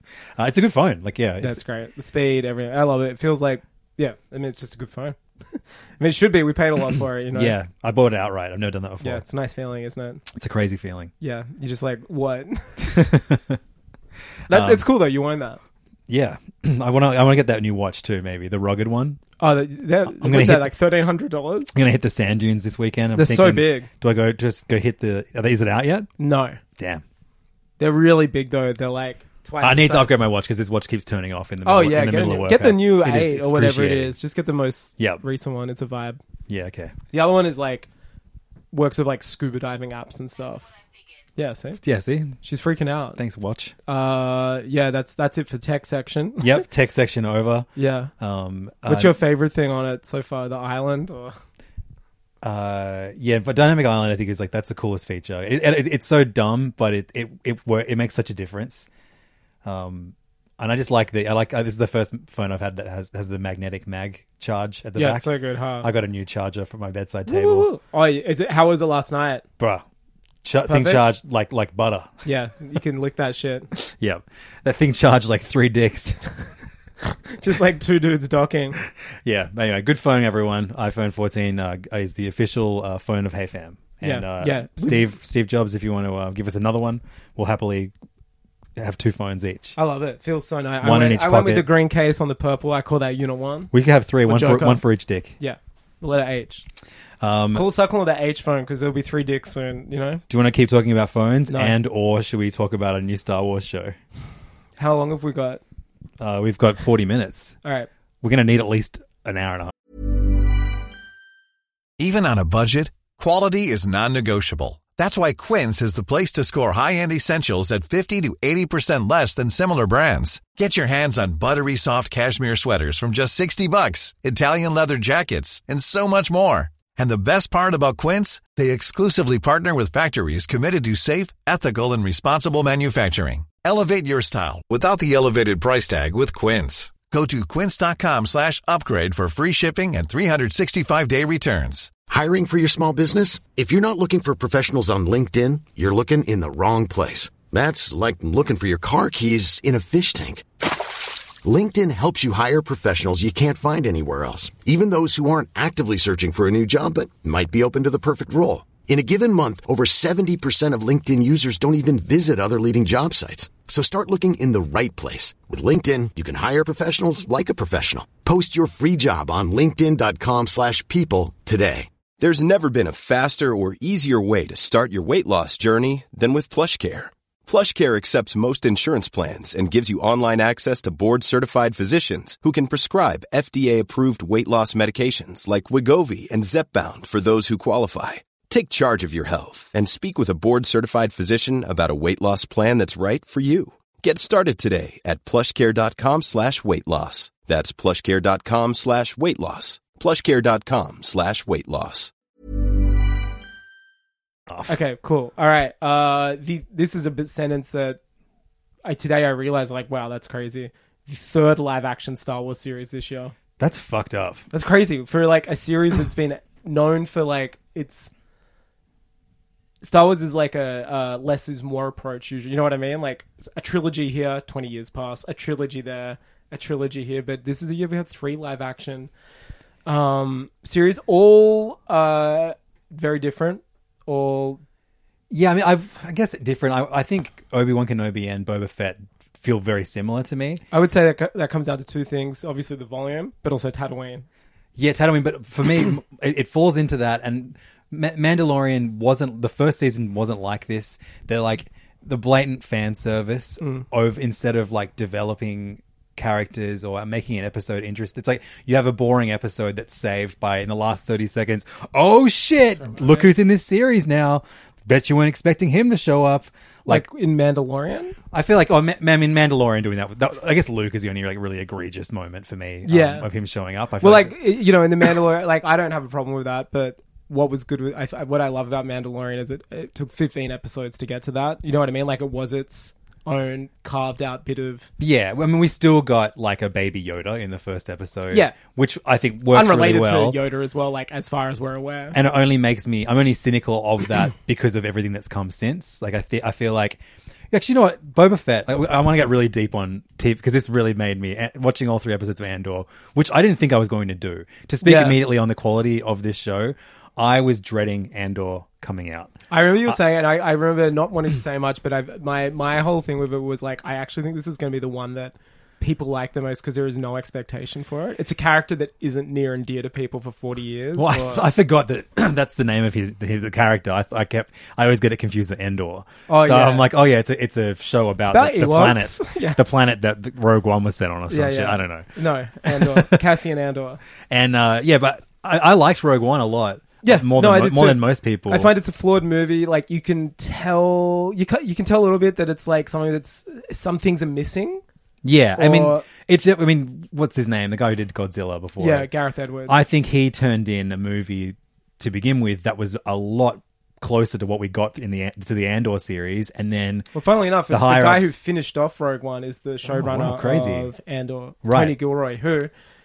Uh, it's a good phone. Like yeah, That's it's, great. The speed, everything. I love it. It feels like, yeah. I mean, it's just a good phone. I mean, it should be. We paid a lot for it, you know. yeah. I bought it outright. I've never done that before. Yeah, it's a nice feeling, isn't it? It's a crazy feeling. Yeah, you're just like, what? That's Um, it's cool though. You own that. Yeah, I want to. I want to get that new watch too. Maybe the rugged one. Oh, that, that, I'm gonna gonna that hit- like thirteen hundred dollars? I'm gonna hit the sand dunes this weekend. I'm They're thinking, so big. Do I go just go hit the? Are they, is it out yet? No, Damn. they're really big though. They're like twice. I the need to size. upgrade my watch because this watch keeps turning off in the middle, Oh yeah, in the get, a middle new- of work. get the new It's- it is eight or whatever it excruciating. is. Just get the most Yep. recent one. It's a vibe. Yeah, okay. The other one is like works with like scuba diving apps and stuff. Yeah, see, Yeah, see? she's freaking out. Thanks, watch. Uh, yeah, that's that's it for tech section. Yep, tech section over. yeah. Um, uh, What's your favorite thing on it so far? The island, or uh, yeah, but Dynamic Island, I think, is like that's the coolest feature. It, it, it's so dumb, but it it it, wor- it makes such a difference. Um, and I just like the I like uh, this is the first phone I've had that has has the magnetic mag charge at the yeah, back. it's so good, huh? I got a new charger for my bedside Woo, table, woo, woo. Oh, is it? How was it last night? bruh. Cha- thing Perfect. charged like like butter. Yeah, you can lick that shit. Yeah, that thing charged like three dicks. Just like two dudes docking. Yeah. but Anyway, good phone, everyone. iPhone 14 uh, is the official uh, phone of HeyFam. And Yeah, uh, yeah. Steve Steve Jobs, if you want to uh, give us another one, we'll happily have two phones each. I love it. Feels so nice. I, One in went, each I went with the pocket. green case on the purple. I call that unit one. We could have three, one for Joker. one for each dick. Yeah, the letter H. Um, Cool. So I call it the H phone because there'll be three dicks soon. You know, Do you want to keep talking about phones, No. and or should we talk about a new Star Wars show? how long have we got? Uh, we've got 40 minutes. All right. We're going to need at least an hour and a half. Even on a budget, quality is non-negotiable. That's why Quince is the place to score high-end essentials at 50 to 80% less than similar brands. Get your hands on buttery soft cashmere sweaters from just 60 bucks, Italian leather jackets, and so much more. And the best part about Quince, they exclusively partner with factories committed to safe, ethical, and responsible manufacturing. Elevate your style without the elevated price tag with Quince. Go to quince.com slash upgrade for free shipping and 365-day returns. Hiring for your small business? If you're not looking for professionals on LinkedIn, you're looking in the wrong place. That's like looking for your car keys in a fish tank. LinkedIn helps you hire professionals you can't find anywhere else, even those who aren't actively searching for a new job but might be open to the perfect role. In a given month, over 70% of LinkedIn users don't even visit other leading job sites. So start looking in the right place. With LinkedIn, you can hire professionals like a professional. Post your free job on linkedin.com/people slash people today. There's never been a faster or easier way to start your weight loss journey than with PlushCare. PlushCare accepts most insurance plans and gives you online access to board-certified physicians who can prescribe FDA-approved weight loss medications like Wigovi and Zepbound for those who qualify. Take charge of your health and speak with a board-certified physician about a weight loss plan that's right for you. Get started today at plushcare.com slash weight loss. That's plushcare.com slash weight loss. Plushcare.com slash weight loss. Okay, cool. All right. Uh, the this is a bit sentence that I today I realized like, wow, that's crazy. The third live action Star Wars series this year. That's fucked up. That's crazy for like a series that's been known for like its Star Wars is like a uh, less is more approach. Usually, you know what I mean? Like a trilogy here, twenty years pass. A trilogy there, a trilogy here. But this is a year we had three live action um, series, all uh, very different. All Yeah, I mean, I've, I guess different. I, I think Obi Wan Kenobi and Boba Fett feel very similar to me. I would say that co- that comes down to two things: obviously the volume, but also Tatooine. Yeah, Tatooine, but for me, it, it falls into that. And Ma- Mandalorian wasn't the first season wasn't like this. They're like the blatant fan service Mm. of instead of like developing characters or making an episode interest. It's like you have a boring episode that's saved by in the last thirty seconds. Oh shit! Look who's in this series now. Bet you weren't expecting him to show up. Like, Like, in Mandalorian, I feel like oh, Ma- Ma- I mean, Mandalorian doing that, that. I guess Luke is the only like really egregious moment for me. um, Yeah. of him showing up. I feel well, like i- you know, in the Mandalorian, like I don't have a problem with that, but. What was good with I, th- what I love about Mandalorian is it, it took 15 episodes to get to that. You know what I mean? Like it was its own carved out bit of Yeah, I mean, we still got like a baby Yoda in the first episode. Yeah. which I think works really unrelated well, to Yoda as well. Like as far as we're aware, and it only makes me I'm only cynical of that because of everything that's come since. Like I th- I feel like actually, you know what, Boba Fett. Like, I want to get really deep on TV because this really made me eh, watching all three episodes of Andor, which I didn't think I was going to do. To speak Yeah. immediately on the quality of this show, I was dreading Andor coming out. I remember you Uh, were saying, and I, I remember not wanting to say much, but I've, my my whole thing with it was like, I actually think this is going to be the one that people like the most because there is no expectation for it. It's a character that isn't near and dear to people for forty years. Well, I, or- I forgot that that's the name of his his character. I, I kept I always get it confused with Endor. Oh, so yeah. I'm like, oh yeah, it's a, it's a show about About the, the planet, Ewoks. Yeah. the planet that the Rogue One was set on or some Yeah, shit. yeah. I don't know. No, Andor, Cassian Andor. And uh, yeah, but I, I liked Rogue One a lot. Yeah, more no, than I mo- did more too. than most people. I find it's a flawed movie. Like you can tell, you can, you can tell a little bit that it's like something that's some things are missing. yeah. I mean, or- it's I mean, what's his name? The guy who did Godzilla before. Yeah, it. Gareth Edwards. I think he turned in a movie to begin with that was a lot closer to what we got in the to the Andor series, and then Well, funnily enough, The it's the higher guy ups- who finished off Rogue One is the showrunner wow, crazy. of Andor, Right. Tony Gilroy, who